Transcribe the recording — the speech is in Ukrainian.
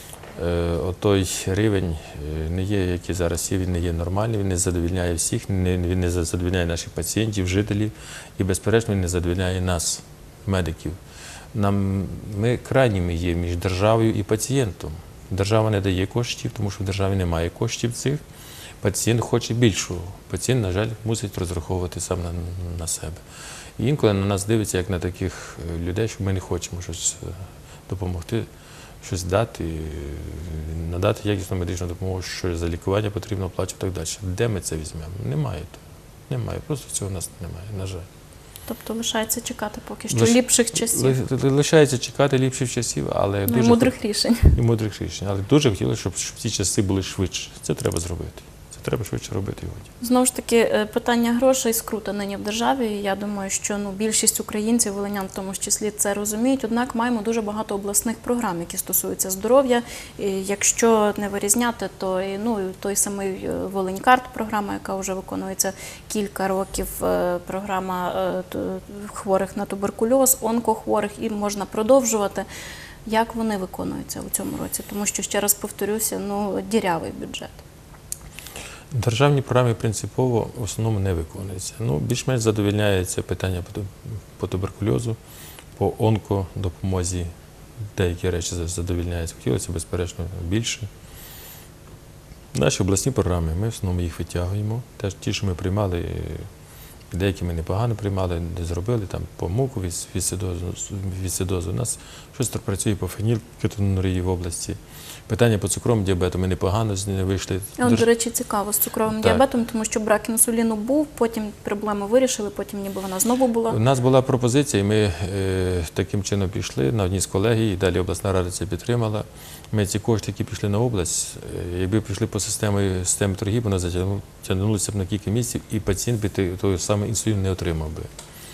е, той рівень е, не є, який зараз є, він не є нормальний, він не задовільняє всіх, він не задовільняє наших пацієнтів, жителів і, безперечно, він не задовільняє нас, медиків. Нам, ми крайніми є між державою і пацієнтом. Держава не дає коштів, тому що в державі немає коштів цих. Пацієнт хоче більшого. Пацієнт, на жаль, мусить розраховувати сам на, на себе. І інколи на нас дивиться як на таких е, людей, що ми не хочемо щось е, допомогти, щось дати, надати якісну медичну допомогу, що за лікування потрібно оплачувати і так далі. Де ми це візьмемо? Немає. Немає. Просто цього у нас немає, на жаль. Тобто лишається чекати поки що Лиш- ліпших часів Ли- ли- Лишається чекати ліпших часів, але ну, і дуже мудрих рішень. і мудрих рішень. Але дуже хотілося, щоб, щоб ці часи були швидше. Це треба зробити. Треба швидше робити годі. Знову ж таки, е, питання грошей скрута нині в державі. Я думаю, що ну більшість українців, волинян в тому ж числі, це розуміють. Однак маємо дуже багато обласних програм, які стосуються здоров'я. Якщо не вирізняти, то і, ну той самий е, Волинькарт, програма, яка вже виконується кілька років. е, Програма хворих на туберкульоз, онкохворих, і можна продовжувати. Як вони виконуються у цьому році? Тому що ще раз повторюся, ну дірявий бюджет. Державні програми принципово в основному не виконуються. Ну, більш-менш задовільняється питання по, ту- по туберкульозу, по онкодопомозі. Деякі речі задовільняються. Хотілося, безперечно, більше. Наші обласні програми, ми в основному їх витягуємо. Теж ті, що ми приймали, деякі ми непогано приймали, не зробили там по муку від, від, сидозу, від сидозу. У нас щось працює по фенілкетонурії в області. Питання по цукровому діабету ми непогано з не вийшли. От, Дуже- до речі, цікаво з цукровим Так. діабетом, тому що брак інсуліну був, потім проблему вирішили, потім ніби вона знову була. У нас була пропозиція, і ми е, таким чином пішли на одній з колегій, і далі обласна рада це підтримала. Ми ці кошти, які пішли на область, е, якби пішли по системі, системі торгів, воно затягну- тягнулося б на кілька місяців, і пацієнт би той, той самий інсулін не отримав би.